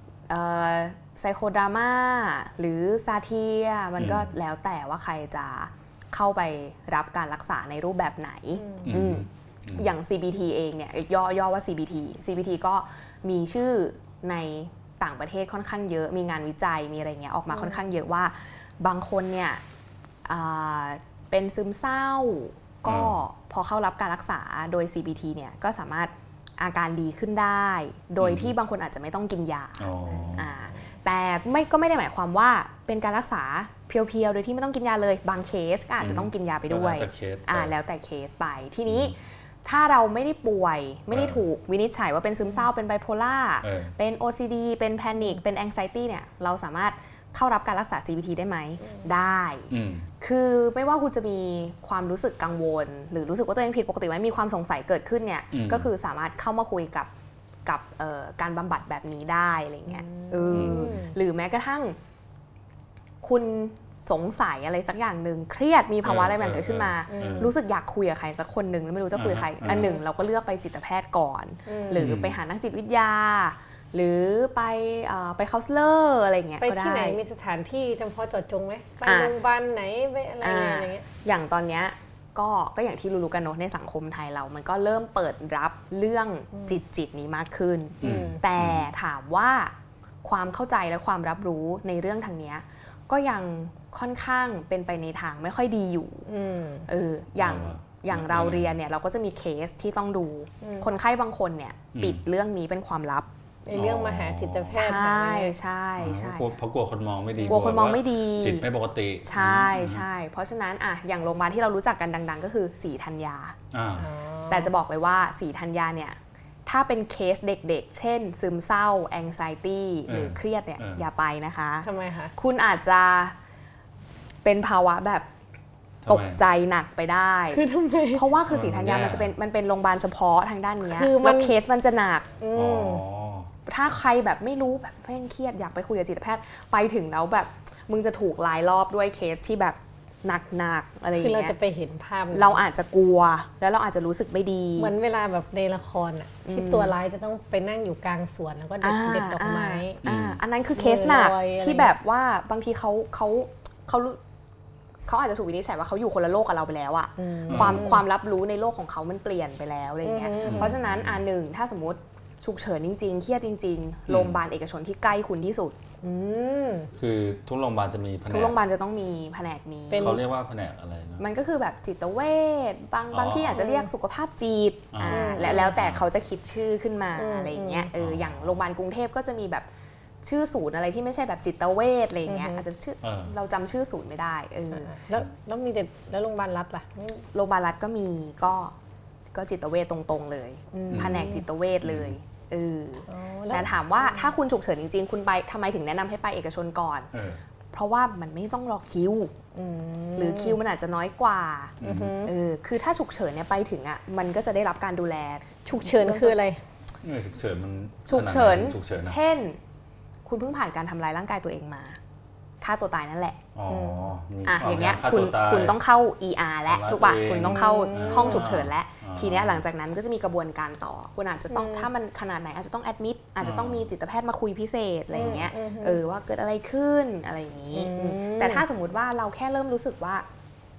ไซโคดราม่าหรือซาเทีย มันก็แล้วแต่ว่าใครจะเข้าไปรับการรักษาในรูปแบบไหน อืม อืม อย่าง CBT เองเนี่ยย่อย่อว่า CBT CBT ก็มีชื่อในต่างประเทศค่อนข้างเยอะ มีงานวิจัยมีอะไรเงี้ยออกมาค่อนข้างเยอะว่า บางคนเนี่ยอ่าเป็นซึมเศร้า ก็พอเข้ารับการรักษาโดย CBT เนี่ยก็สามารถอาการดีขึ้นได้ โดยที่บางคนอาจจะไม่ต้องกินยา อ๋ออ่า าแต่ไม่ก็ไม่ได้หมายความว่าเป็นการรักษาเพียวๆ โดยที่ไม่ต้องกินยาเลย บางเคสก็อาจจะต้องกินยาไปด้วย ก็แล้วแต่เคส อ่า ไป แล้วแต่เคสไปทีนี้ อื ถ้าเราไม่ได้ป่วยไม่ได้ เออ ถูกวินิจฉัยว่าเป็นซึมเศร้าเป็นไบโพล่า เออ เป็น OCD เป็นแพนิคเป็นแองไซตี้เนี่ยเราสามารถเข้ารับการรักษา CBT ได้ไหม ได้ อืม คือไม่ว่าคุณจะมีความรู้สึกกังวล หรือรู้สึกว่าตัวเองผิดปกติไหมมีความสงสัยเกิดขึ้นเนี่ย อืม ก็คือสามารถเข้ามาคุยกับกับเอ่อการบำบัดแบบนี้ได้อะไรเงี้ยเอออ ม หรือแม้กระทั่ง คุณสงสัยอะไรสักอย่างหนึ่งเครียดมีภาเออวะอ อะไรแบบนี้นขึ้นมา เออเออ รู้สึกอยากคุยกับใครสักคนหนึ่งแล้วไม่รู้จะคุยกับใคร อ่าฮะ อันหนึ่งเราก็เลือกไปจิตแพทย์ก่อน หรือไปหานักจิตวิทยา หรือไปเอ่อไปคาสเลอร์อะไรเงี้ย ไป ก็ ที่ไหน ด้ มีสถานที่จำเพาะเจาะจงไหมไป อ่ะ โรงพยาบาลไหนไปอะไรอะไรเงี้ย อย่างตอนเนี้ยก็ก็อย่างที่รู้ๆกันเนอะในสังคมไทยเรา มันก็เริ่มเปิดรับเรื่องจิตจิตนี้มากขึ้น อืม แต่ถามว่าความเข้าใจและความรับรู้ในเรื่องทางเนี้ยก็ยังค่อนข้างเป็นไปในทางไม่ค่อยดีอยู่ อืม เอออย่าง เอาอะ อย่าง อืม เราเรียนเนี่ยเราก็จะมีเคสที่ต้องดู อืม คนไข้บางคนเนี่ย อืม ปิดเรื่องนี้เป็นความลับ ในเรื่องมาหาจิตแพทย์ใช่ หาอะไรเงี้ย ใช่ใช่ กลัวเพราะกลัวคนมองไม่ดี กลัวคนมอง า ไม่ดี จิตไม่ปกติ ใช่ใช่เพราะฉะนั้นอะอย่างโรงพยาบาลที่เรารู้จักกันดัง ๆ ก็คือสีธัญญา อ่า อ๋อ แต่จะบอกเลยว่าสีธัญญาเนี่ย ถ้าเป็นเคสเด็กๆ เช่น ซึมเศร้า แองไซตี้ เออ หรือเครียดเนี่ย เออ อ อ ย่าไปนะคะ ทำไมคะ คุณอาจจะเป็นภาวะแบบ ทำไม ตกใจหนักไปได้ คือทำไม เพราะว่าคือศรีธัญญา เออมั มันแย่นจะเป็นมันเป็นโรงพยาบาลเฉพาะทางด้านเนี้ย คือมัน แล้วเคสมันจะหนัก อื อ๋อ ม ถ้าใครแบบไม่รู้แบบแม่งเครียดอยากไปคุยกับจิตแพทย์ไปถึงแล้วแบบ มึงจะถูกลายรอบด้วยเคสที่แบบหนักๆอะไรอย่าง คือเรา เงี้ จะ ย ไปเห็นภาพนั้น เราอาจจะกลัวแล้วเราอาจจะรู้สึกไม่ดี เหมือนเวลาแบบในละครอ่ะที่ตัวร้ายจะต้องไปนั่งอยู่กลางสวนแล้วก็เด็ด อ่า เด็ดดอกไม้ อาอ่าอันนั้นคือเคสหนัก มือลอยอะไร ที่แบบว่าบางทีเขาเขาเขารู้เขาอาจจะถูกวินิจฉัยว่าเขาอยู่คนละโลกกับเราไปแล้วอะความความรับรู้ในโลกของเขามันเปลี่ยนไปแล้วอะไรอย่างเงี้ยเพราะฉะนั้นอันหนึ่งถ้าสมมติฉุกเฉินจริง ๆ เครียดจริง ๆ โรงพยาบาลเอกชนที่ใกล้คุณที่สุด อืม คือทุกโรงพยาบาลจะมีแผน ทุกโรงพยาบาลจะต้องมีแผนกนี้ เป็น เขาเรียกว่าแผนกอะไรนะ มันก็คือแบบจิตเวชบาอ๋อบงางที่อาจจะเรียกสุขภาพจิต อ่า อ่าและแล้วแต่เขาจะคิดชื่อขึ้นมา อืม อะไรอย่างเงี้ยเออ ม อย่างโรงพยาบาลกรุงเทพก็จะมีแบบชื่อศูนย์อะไรที่ไม่ใช่แบบจิตเวชอะไรอย่างเงี้ยอาจจะชื่อ เออ เราจำชื่อศูนย์ไม่ได้เอออ แล้วแล้วมีเด็ดแล้วโรงพยาบาลรัฐล่ะไม่ โรงพยาบาลรัฐก็มีก็ก็จิตเวชตรง ๆ เลย อืม แผนกจิตเวชเลยเออ อ๋อแล้ แต่ ว ถามว่าถ้าคุณฉุกเฉินจริง ๆ คุณไปทำไมถึงแนะนำให้ไปเอกชนก่อน เออ เพราะว่ามันไม่ต้องรอคิว อืม หรือคิวมันอาจจะน้อยกว่า อือฮึ เออ คือถ้าฉุกเฉินเนี่ยไปถึงอ่ะ มันก็จะได้รับการดูแล ฉุกเฉินคืออะไร เออฉุกเฉินมัน ฉุกเฉิน ฉุกเฉินนะ เช่น คุณเพิ่งผ่านการทำร้ายร่างกายตัวเองมา ฆ่าตัวตายนั่นแหละ อ๋อมี อ่ะ อย่างเงี้ย ฆ่า คุ ตั ณ วตาย คุณต้องเข้า ER แล้ว ทำร้าย ถูกป่ะ ตัวเอง คุณต้องเข้า อืม ห้องฉุกเฉินแล้ว อ่า ทีเนี้ยหลังจากนั้นก็จะมีกระบวนการต่อ คุณอาจจะต้อง อืม ถ้ามันขนาดไหนอาจจะต้องแอดมิด อาจจะต้อง อ่ามี มีจิตแพทย์มาคุยพิเศษอะไรอย่างเงี้ย อืมอืม เออ ว่าเกิดอะไรขึ้นอะไรอย่างนี้ อืม แต่ถ้าสมมติว่าเราแค่เริ่มรู้สึกว่า